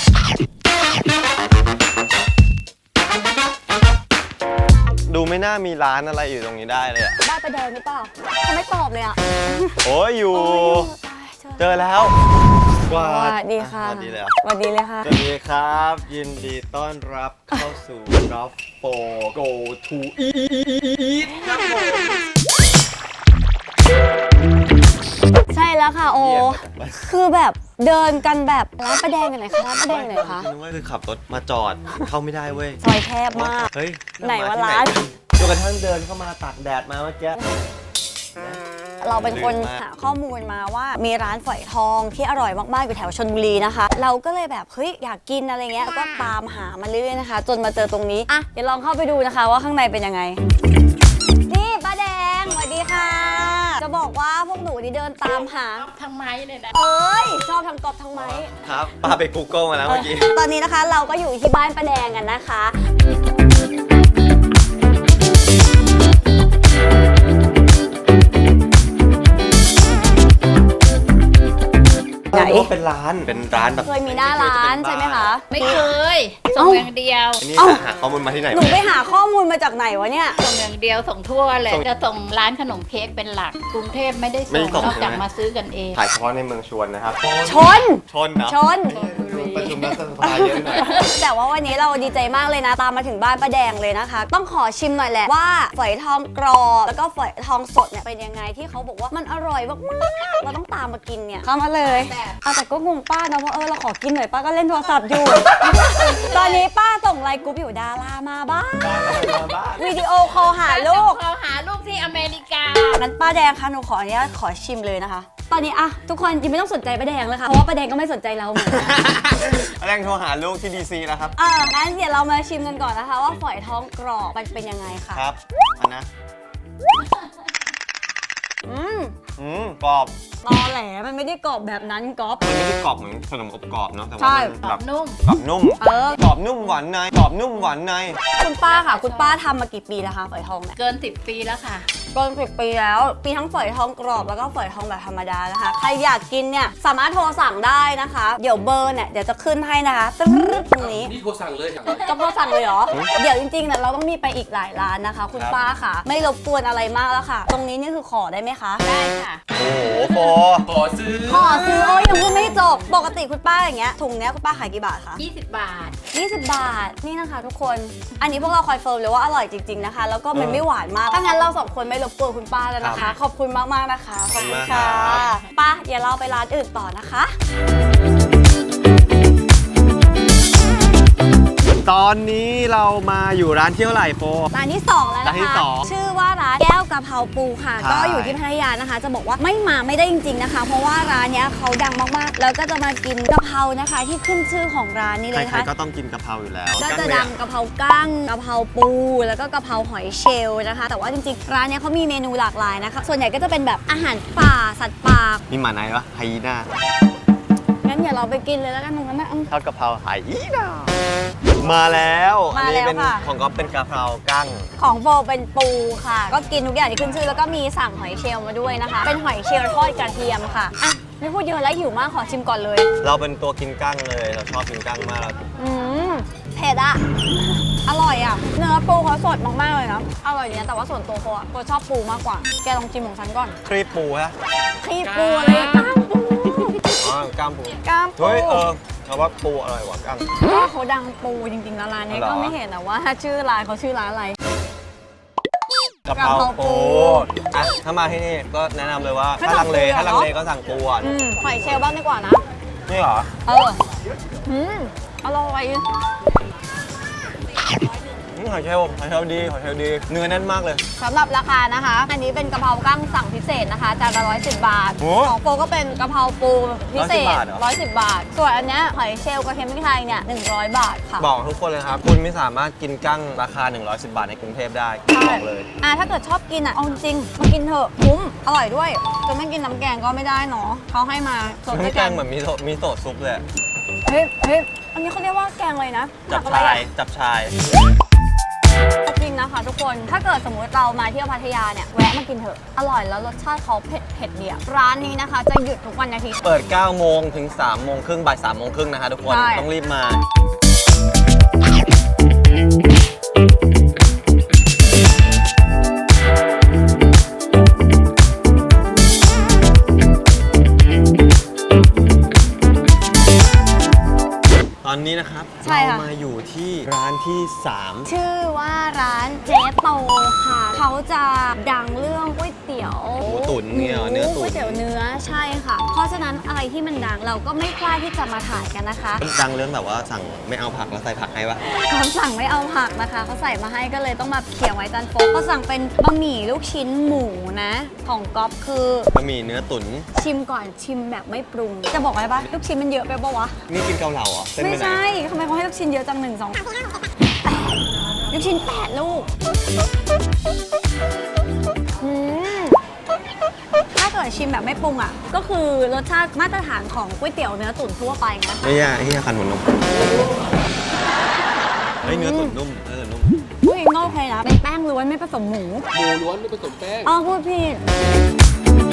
ดูไม่น่ามีร้านอะไรอยู่ตรงนี้ได้เลยอะได้ประเดินหรือเปล่าเขาไม่ตอบเลยอะโอ้ยอยู่โอ้ยตายเจเจออแล้วกสวาวัดสดีค่ะสวัสดีเลยเหรอสวัสดีเลยค่ะ สวัสดีครับ ยินดีต้อนรับเข้าสู่ r a f 4 Go to Eat ครับผม แล้วค่ะโอเยี่ยมมากคือแบบเดินกันแบบร้านประแดงกันไหนคะร้านประแดงไหนคะนึกว่าคือขับรถมาจอดเข้าไม่ได้เว้ยซอยแคบมาก เฮ้ยไหนวะมที่ร้านจนกระทั่งเดินเข้ามาตากแดดมาเมื่อกี้เราเป็นคนลืมมากหาข้อมูลมาว่ามีร้านฝอยทองที่อร่อยมาก ๆ อยู่แถวชนบุรีนะคะ เราก็เลยแบบ เฮ้ย อยากกินอะไรเงี้ยแล้วก็ตามหามาเรื่อยๆนะคะ จนมาเจอตรงนี้ อะ เดี๋ยวลองเข้าไปดูนะคะว่าข้างในเป็นยังไง จะบอกว่าพวกหนูนี่เดินตามหาทั้งไม้เลยนะ เอ้ย ชอบทำกรอบทั้งไม้ ครับป้าไป Google มาแล้วเมื่อกี้ ตอนนี้นะคะเราก็อยู่ที่บ้านป้าแดงกันนะคะ ไหนรู้ว่าเป็นร้าน เป็นร้านแบบเคยมีหน้าร้านใช่ไหมคะ ไม่เคย ส่งอย่างเดียว อันนี้เอ้าหาข้อมูลมาที่ไหนหนูวะไปเนี่ยหาข้อมูลมาจากไหนวะเนี่ย ส่งอย่างเดียวส่งทั่วเลยส่งจะส่งร้านขนมเค้กเป็นหลัก กรุงเทพไม่ได้ไม่ส่งได้ส่งนอกจากใช่ไหมมาซื้อกันเองถ่ายเฉพาะในเมืองชวนนะครับ ชน ชนเนาะชน ประชุมรัฐสภาเยอะหน่อย แต่ว่าวันนี้เราดีใจมากเลยนะ ตามมาถึงบ้านป้าแดงเลยนะคะ ต้องขอชิมหน่อยแหละว่าฝอยทองกรอบแล้วก็ฝอยทองสดเนี่ยเป็นยังไงที่เขาบอกว่ามันอร่อยมากๆเราต้องตามมากินเนี่ยเข้ามาเลยเอาแต่ก็งงป้านะว่าเออเราขอกินหน่อยป้าก็เล่นโทรศัพท์อยู่ ตอนนี้ป้าส่งไลน์กรุ๊ปอยู่ดารามาบ้างวิดีโอคอลหาลูกเขาหาลูกที่อเมริกา งั้นป้าแดงคะหนูขออนุญาตขอชิมเลยนะคะ ตอนนี้อะทุกคนยังไม่ต้องสนใจป้าแดงเลยค่ะ เพราะว่าป้าแดงก็ไม่สนใจเราเหมือนกันแรงโทรหาลูกที่ดีซีแล้วครับ เอองั้นเดี๋ยวเรามาชิมกันก่อนนะคะ ว่าฝอยทองกรอบมันเป็นยังไงค่ะ ครับอันนะ อืมอืมกรอบตอแหลมันไม่ได้กรอบแบบนั้นก๊อฟ มันไม่ได้กรอบเหมือนขนมอบกรอบเนาะแต่ใช่ว่ามันกรแบอบบนุ่มกรอบนุ่มเออ กรอบนุ่มหวานในกรอบนุ่มหวานในคุณป้าค่ะ คุณป้าทำมากี่ปีแล้วคะฝอยทองเนี่ยเกิน 10 ปีแล้วค่ะ ก็สิบปีแล้วปีทั้งฝอยทองกรอบแล้วก็ฝอยทองแบบธรรมดานะคะ ใครอยากกินเนี่ยสามารถโทรสั่งได้นะคะ เดี๋ยวเบอร์เนี่ยเดี๋ยวจะขึ้นให้นะคะตึ๊ดตรงนี้ นี่โทรสั่งเลยสั่งเลยก็โทรสั่งเลยเหรอ เดี๋ยวจริงๆเนี่ยเราต้องมีไปอีกหลายร้านนะคะ คุณป้าค่ะ ไม่รบกวนอะไรมากแล้วค่ะ ตรงนี้นี่คือขอได้ไหมคะ ได้ค่ะ โอ้โหโฟขอซื้อขอซื้อโอ้ยยังพูดไม่จบ ปกติคุณป้าอย่างเงี้ย ถุงเนี้ยคุณป้าขายกี่บาทคะ 20 บาท 20 บาท นี่นะคะทุกคน อันนี้พวกเราคอยเฟิร์มเลยว่าอร่อยจริงๆนะคะ แล้วก็มันไม่หวานมากถ้างั้นเราสองคนไม่รบกวนคุณป้าแล้วนะคะขอบคุณมากๆนะคะ ขอบคุณค่ะป้าเดี๋ยวเราไปร้านอื่นต่อนะคะ ตอนนี้เรามาอยู่ร้านเที่ยวไหร่โฟ ร้านที่2แล้วร้านะนที่คะ สอง ชื่อว่าร้านแก้ว กะเพราปูค่ะ ใช่ ก็อยู่ที่พัทยานะคะ จะบอกว่าไม่มาไม่ได้จริง ๆนะคะ เพราะว่าร้านเนี้ยเขาดังมากๆ แล้วก็จะมากินกะเพรานะคะ ที่ขึ้นชื่อของร้านนี้เลยนะใครคะ ๆก็ต้องกินกะเพราอยู่แล้วก็จะกั้งเลยดัอะงกะเพรากั้งกะเพราปู แล้วก็กะเพราหอยเชลล์นะคะ แต่ว่าจริงๆ ร้านเนี้ยเขามีเมนูหลากหลายนะคะ ส่วนใหญ่ก็จะเป็นแบบอาหารป่าสัตว์ป่ามีหมาไหนวะไฮยีน่า งั้นเดี๋ยวเราไปกินเลยแล้วกันตรงนั้นนะอืมทอดกะเพราไฮยีน่ามาแล้วมาอันนี้แล้วเป็นค่ะ ของก๊อฟเป็นกะเพรากั้ง ของโฟเป็นปูค่ะ ก็กินทุกอย่างที่ขึ้นชื่อแล้วก็มีสั่งหอยเชลล์มาด้วยนะคะ เป็นหอยเชลล์ทอดกระเทียมค่ะอะไม่พูดเยอะแล้วหิวมากขอชิมก่อนเลยเราเป็นตัวกินกั้งเลยเราชอบกินกั้งมากอืมเผ็ดอะอร่อยอะเนื้อปูเขาสดมากๆเลยนะอร่อยเนี่ยแต่ว่าส่วนตัวโฟอะโฟชอบปูมากกว่า แกลองชิมของฉันก่อนครีบปูฮะขี้ปูเลยกล้ามปูอ๋อ กล้ามปูกล้ามปูเฮ้ยเออเขาว่าปูอร่อยกว่ากั้ง ก็เขาดังปูจริงๆนะร้านนี้เหรอ ก็ไม่เห็นนะว่าชื่อร้านเขาชื่อร้านอะไร กะเพรากะเพราปูปูอะถ้ามาที่นี่ก็แนะนำเลยว่าให้ถ้าสั่ลังงเลปูอะถ้าลังเลเนอะ ก็สั่งปูอะอืมหอยเชลล์บ้างดีกว่านะ นี่เหรอ เอออืมอร่อยอืม หอยเชลล์หอยเชลล์ดีหอยเชลล์ดี เนื้อแน่นมากเลย สำหรับราคานะคะ อันนี้เป็นกะเพรากั้งสั่งพิเศษนะคะ จานละ110 บาท โอ้ของโฟก็เป็นกะเพราปูพิเศษ 110บาทเหรอ 110 บาท ส่วนอันเนี้ยหอยเชลล์กระเทียมพริกไทยเนี่ย 100 บาทค่ะบอกทุกคนเลยครับ คุณไม่สามารถกินกั้งราคา 110 บาทในกรุงเทพได้บอกเลย อะถ้าเกิดชอบกินอะ เอาจริงๆมากินเถอะคุ้ม อร่อยด้วย จะไม่กินน้ำแกงก็ไม่ได้เนาะเขาให้มาสดด้วยน้ำแกกังนเหมือนมีโซมีโซดซุปเลยอะเฮ้ยเฮ้ยอันนี้เขาเรียกว่าแกงอะไรนะจับผักอะไรชาย อะ จับชาย จริงนะคะทุกคน ถ้าเกิดสมมติเรามาเที่ยวพัทยาเนี่ยแวะมากินเถอะ อร่อยแล้วรสชาติเขาเผ็ดเผ็ดเดียร้านนี้นะคะ จะหยุดทุกวันอาทิตย์ เปิด 9 โมงถึง 3 โมงครึ่งบ่าย 3 โมงครึ่งนะคะทุกคน ใช่ ต้องรีบมา ตอนนี้นะครับ ใช่เราค่ะ มาอยู่ที่ร้านที่ 3 ชื่อว่าร้านเจ๊โตค่ะ เขาจะดังเรื่องก๋วยเตี๋ยวหมูตุ๋นเนี่ยเหรอเนื้อตุ๋น ก๋วยเตี๋ยวเนื้อใช่ค่ะ เพราะฉะนั้นอะไรที่มันดังเราก็ไม่พลาดที่จะมาถ่ายกันนะคะดังเรื่องแบบว่าสั่งไม่เอาผักแล้วใส่ผักให้ปะเขาสั่งไม่เอาผักนะคะเขาใส่มาให้ก็เลยต้องมาเขี่ยไว้จานโฟกเขาสั่งเป็นบะหมี่ลูกชิ้นหมูนะ ของก๊อฟคือบะหมี่เนื้อตุ๋นชิมก่อนชิมแบบไม่ปรุง จะบอกอะไรปะลูกชิ้นมันเยอะไปปะวะ นี่กินเกาเหลาเหรอเส้นไม่ไปไหน ใช่ทำไมเขาให้ลูกชิ้นเยอะจังหนึ่งสองลูกชิ้นแปดลูกอืมถ้าเกิดชิมแบบไม่ปรุงอะ ก็คือรสชาติมาตรฐานของก๋วยเตี๋ยวเนื้อตุ๋นทั่วไปนะไม่ใช่ไอ้ที่คันหัวนมเฮ้ยเนื้อตุ๋นนุ่มเนื้อตุ๋นนุ่มผู้หญิงก็โอเคนะเป็นแป้งล้วนไม่ผสมหมูหมูล้วนไม่ผสมแป้งอ๋อพูดผิด